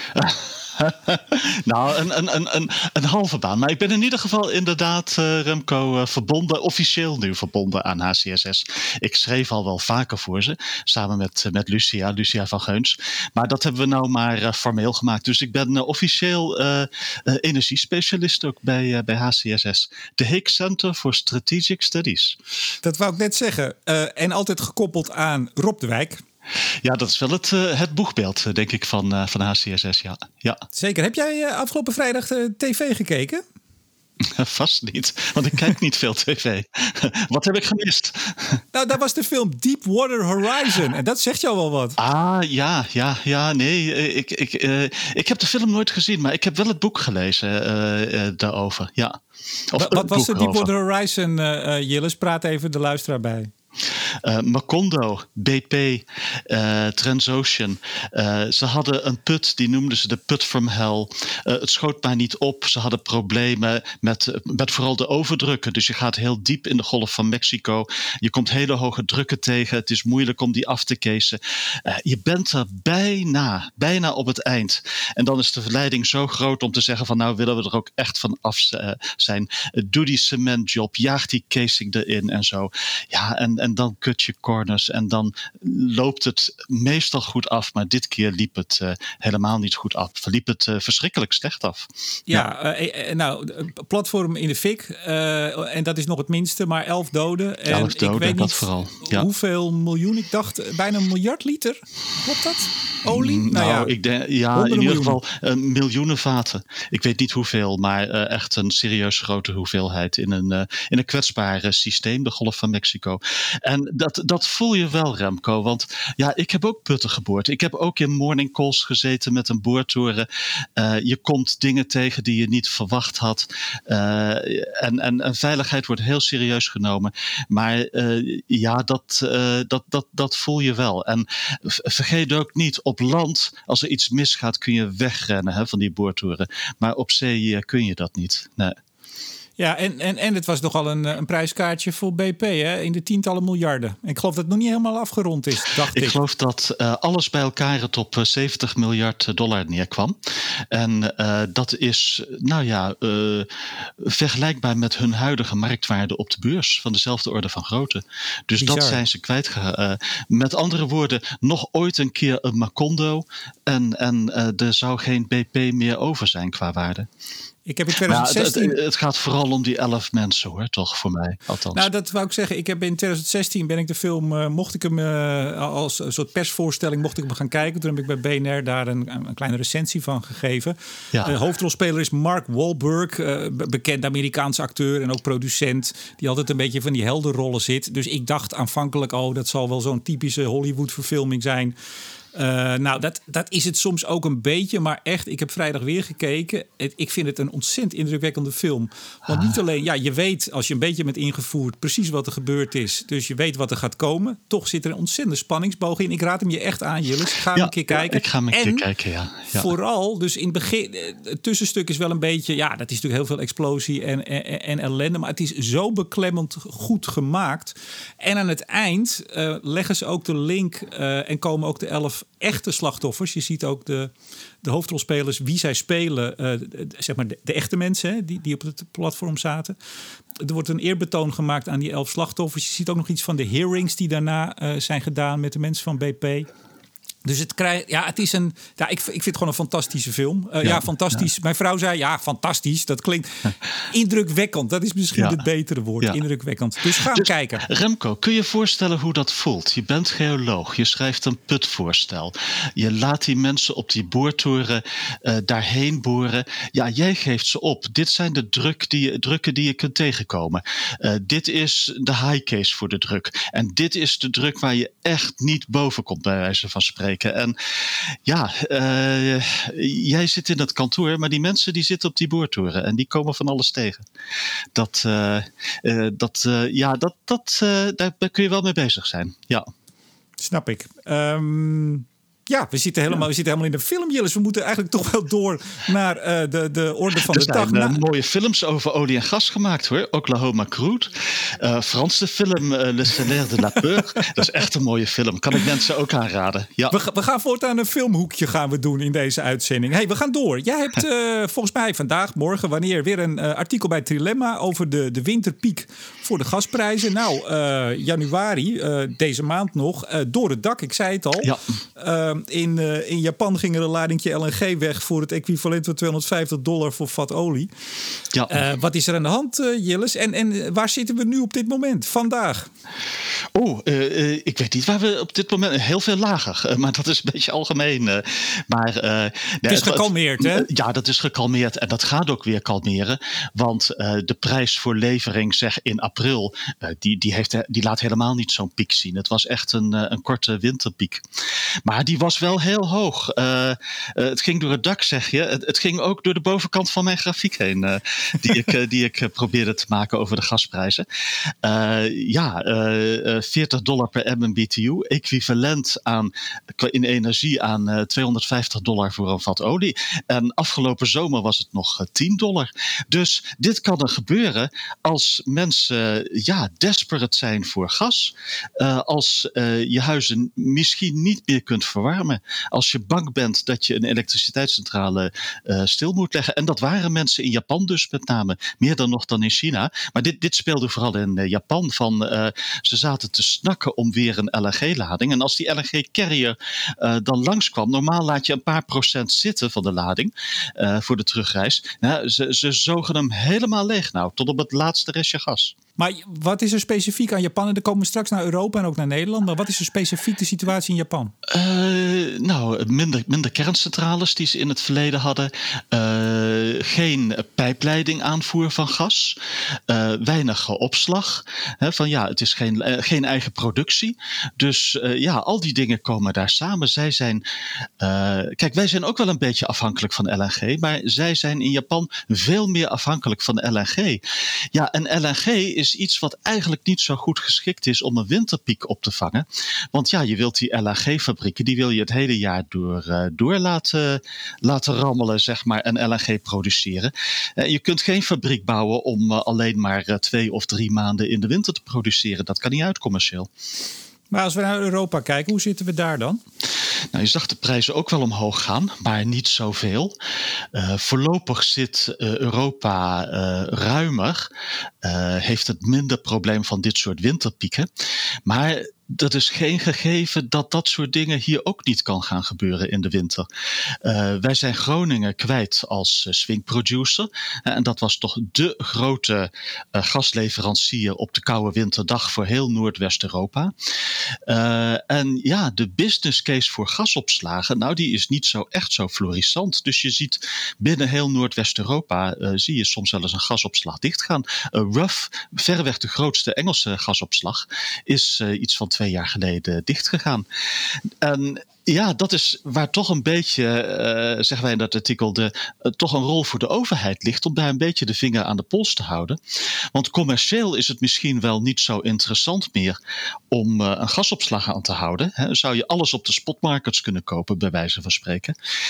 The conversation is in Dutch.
nou, een, een, een, een, een halve baan. Maar ik ben in ieder geval inderdaad, uh, Remco, uh, verbonden, officieel nu verbonden aan HCSS. Ik schreef al wel vaker voor ze, samen met, met Lucia, Lucia van Geuns. Maar dat hebben we nou maar uh, formeel gemaakt. Dus ik ben officieel energiespecialist ook bij, bij HCSS. De Higgs Center for Strategic Studies. Dat wou ik net zeggen. en altijd gekoppeld aan Rob de Wijk. Ja, dat is wel het, uh, het boegbeeld, denk ik, van, uh, van HCSS. Ja. ja. Zeker. Heb jij uh, afgelopen vrijdag de tv gekeken? Vast niet, want ik kijk niet veel tv. wat heb ik gemist? nou, dat was de film Deepwater Horizon. En dat zegt jou wel wat. Ah, ja, ja, ja. Nee, ik, ik, ik heb de film nooit gezien, maar ik heb wel het boek gelezen daarover. Ja. Of wat was de Deepwater Horizon, Jilles? Praat even de luisteraar bij. Uh, Macondo, BP, uh, Transocean. Uh, ze hadden een put, die noemden ze de put from hell. het schoot maar niet op. Ze hadden problemen met, met vooral de overdrukken. Dus je gaat heel diep in de golf van Mexico. Je komt hele hoge drukken tegen. Het is moeilijk om die af te casen. je bent er bijna, bijna op het eind. En dan is de verleiding zo groot om te zeggen van nou willen we er ook echt van af zijn. doe die cementjob, jaag die casing erin en zo. Ja, en en dan kut je corners en dan loopt het meestal goed af. Maar dit keer liep het uh, helemaal niet goed af. Verliep het uh, verschrikkelijk slecht af. Ja, ja. Uh, nou, platform in de fik. en dat is nog het minste, maar elf doden. En elf doden, ik weet dat niet vooral. Ja. hoeveel miljoen. Ik dacht bijna een miljard liter. Klopt dat? Olie? Nou, nou ja, ik denk, ja in ieder geval miljoenen vaten. Ik weet niet hoeveel, maar echt een serieus grote hoeveelheid in een, in een kwetsbaar systeem, de Golf van Mexico. En dat, dat voel je wel, Remco. Want ja, ik heb ook putten geboord. Ik heb ook in morning calls gezeten met een boortoren. Uh, je komt dingen tegen die je niet verwacht had. Uh, en, en, en veiligheid wordt heel serieus genomen. Maar uh, ja, dat, dat, dat, dat voel je wel. En vergeet ook niet, op land, als er iets misgaat, kun je wegrennen hè, van die boortoren. Maar op zee kun je dat niet. Nee. Ja, en, en, en het was nogal een, een prijskaartje voor BP hè? in de tientallen miljarden. Ik geloof dat het nog niet helemaal afgerond is, dacht ik. Ik geloof dat uh, alles bij elkaar het op 70 miljard dollar neerkwam. En uh, dat is, nou ja, uh, vergelijkbaar met hun huidige marktwaarde op de beurs van dezelfde orde van grootte. Dus Bizar. dat zijn ze kwijt. met andere woorden, nog ooit een keer een Macondo en, en er zou geen BP meer over zijn qua waarde. Ik heb in 2016... Nou, het, het, gaat vooral om die elf mensen hoor, toch voor mij, althans. Nou, dat wou ik zeggen. Ik heb in 2016 ben ik de film, uh, mocht ik hem uh, als een soort persvoorstelling, mocht ik hem gaan kijken. Toen heb ik bij BNR daar een, een kleine recensie van gegeven. Ja. De hoofdrolspeler is Mark Wahlberg, uh, bekend Amerikaanse acteur en ook producent. Die altijd een beetje van die helderrollen zit. Dus ik dacht aanvankelijk, oh, dat zal wel zo'n typische Hollywood verfilming zijn. Uh, nou, dat, dat is het soms ook een beetje. Maar echt, ik heb vrijdag weer gekeken. Het, ik vind het een ontzettend indrukwekkende film. Want niet alleen, ja, je weet als je een beetje bent ingevoerd precies wat er gebeurd is. Dus je weet wat er gaat komen. Toch zit er een ontzettende spanningsboog in. Ik raad hem je echt aan, Jillis. Ga ja, een keer kijken. ik ga hem een en keer kijken, ja. ja. Vooral, dus in het begin, eh, het tussenstuk is wel een beetje, ja, dat is natuurlijk heel veel explosie en, en, en ellende. Maar het is zo beklemmend goed gemaakt. En aan het eind uh, leggen ze ook de link uh, en komen ook de elf echte slachtoffers. Je ziet ook de, de hoofdrolspelers, wie zij spelen, uh, zeg maar de, echte mensen hè, die, die op het platform zaten. Er wordt een eerbetoon gemaakt aan die elf slachtoffers. Je ziet ook nog iets van de hearings die daarna uh, zijn gedaan met de mensen van BP. Dus het krijgt, ja, het is een, ja, ik, ik vind het gewoon een fantastische film. Uh, ja, ja, fantastisch. Ja. Mijn vrouw zei, ja, fantastisch. Dat klinkt indrukwekkend. Dat is misschien het betere woord, indrukwekkend. Dus ga dus, kijken. Remco, kun je voorstellen hoe dat voelt? Je bent geoloog, je schrijft een putvoorstel. Je laat die mensen op die boortoren uh, daarheen boren. Ja, jij geeft ze op. Dit zijn de druk die, drukken die je kunt tegenkomen. Uh, dit is de high case voor de druk. En dit is de druk waar je echt niet boven komt, bij wijze van spreken. En ja, uh, jij zit in het kantoor, maar die mensen die zitten op die boortoren en die komen van alles tegen. Dat, uh, uh, dat ja, dat, dat, daar kun je wel mee bezig zijn. Ja. Snap ik. Um, ja, we zitten helemaal, we zitten helemaal in de film, Jillis. We moeten eigenlijk toch wel door naar uh, de, de orde van er de dag. Er zijn uh, mooie films over olie en gas gemaakt hoor. Oklahoma Crude. Uh, Franse film Le Salaire de la Peur. dat is echt een mooie film. Kan ik mensen ook aanraden. Ja. We, we gaan voortaan een filmhoekje gaan we doen in deze uitzending. hey, we gaan door. Jij hebt volgens mij vandaag, morgen, wanneer weer een artikel bij Trilemma over de, de winterpiek voor de gasprijzen. Nou, januari, deze maand nog, door het dak. Ik zei het al. Ja. In, uh, in Japan ging er een ladingje LNG weg voor het equivalent van 250 dollar voor vat olie. Ja. Uh, wat is er aan de hand, uh, Jillis? En, en waar zitten we nu op dit moment, vandaag? Oh, ik weet niet waar we op dit moment heel veel lager, maar dat is een beetje algemeen. maar, het is gekalmeerd, hè? Ja, dat is gekalmeerd en dat gaat ook weer kalmeren, want de prijs voor levering, zeg in april, die, die, heeft, die laat helemaal niet zo'n piek zien. Het was echt een, een korte winterpiek. Maar die was wel heel hoog. Uh, uh, het ging door het dak, zeg je. Het, het, ging ook door de bovenkant van mijn grafiek heen, uh, die ik, die ik probeerde te maken over de gasprijzen. ja, 40 dollar per MMBTU, equivalent aan in energie aan 250 dollar voor een vat olie. En afgelopen zomer was het nog 10 dollar. Dus dit kan er gebeuren als mensen ja, desperate zijn voor gas. als je huizen misschien niet meer kunt verwarmen Als je bang bent dat je een elektriciteitscentrale uh, stil moet leggen. En dat waren mensen in Japan dus met name. Meer dan nog dan in China. Maar dit, dit speelde vooral in uh, Japan. Van, uh, ze zaten te snakken om weer een LNG-lading. En als die LNG-carrier dan langskwam. Normaal laat je een paar procent zitten van de lading. voor de terugreis. Nou, ze, ze zogen hem helemaal leeg nou. Tot op het laatste restje gas. Maar wat is er specifiek aan Japan? En dan komen straks naar Europa en ook naar Nederland. Maar wat is er specifiek de situatie in Japan? Uh, nou, minder, minder kerncentrales die ze in het verleden hadden. Uh, geen pijpleiding aanvoer van gas. Uh, weinig opslag. Van ja, het is geen, geen eigen productie. Dus ja, al die dingen komen daar samen. Zij zijn. kijk, wij zijn ook wel een beetje afhankelijk van LNG. Maar zij zijn in Japan veel meer afhankelijk van LNG. Ja, en LNG is iets wat eigenlijk niet zo goed geschikt is om een winterpiek op te vangen. Want ja, je wilt die LNG-fabrieken, die wil je het hele jaar door, uh, door laten, laten rammelen, zeg maar, en LNG produceren. Uh, je kunt geen fabriek bouwen om uh, alleen maar twee of drie maanden in de winter te produceren. Dat kan niet uit commercieel. Maar als we naar Europa kijken, hoe zitten we daar dan? Nou, je zag de prijzen ook wel omhoog gaan, maar niet zoveel. Uh, voorlopig zit uh, Europa uh, ruimer, heeft het minder probleem van dit soort winterpieken. Maar dat is geen gegeven dat dat soort dingen hier ook niet kan gaan gebeuren in de winter. Uh, wij zijn Groningen kwijt als uh, swing producer. en dat was toch de grote uh, gasleverancier op de koude winterdag voor heel Noordwest-Europa. en ja, de business case voor gasopslagen, nou die is niet zo echt zo florissant. Dus je ziet binnen heel Noordwest-Europa, zie je soms wel eens een gasopslag dichtgaan. Rough, verreweg de grootste Engelse gasopslag, is iets van twee jaar geleden dichtgegaan. En ja, dat is waar toch een beetje, uh, zeggen wij in dat artikel, de, uh, toch een rol voor de overheid ligt om daar een beetje de vinger aan de pols te houden. Want commercieel is het misschien wel niet zo interessant meer om uh, een gasopslag aan te houden. Hè. Zou je alles op de spotmarkets kunnen kopen, bij wijze van spreken.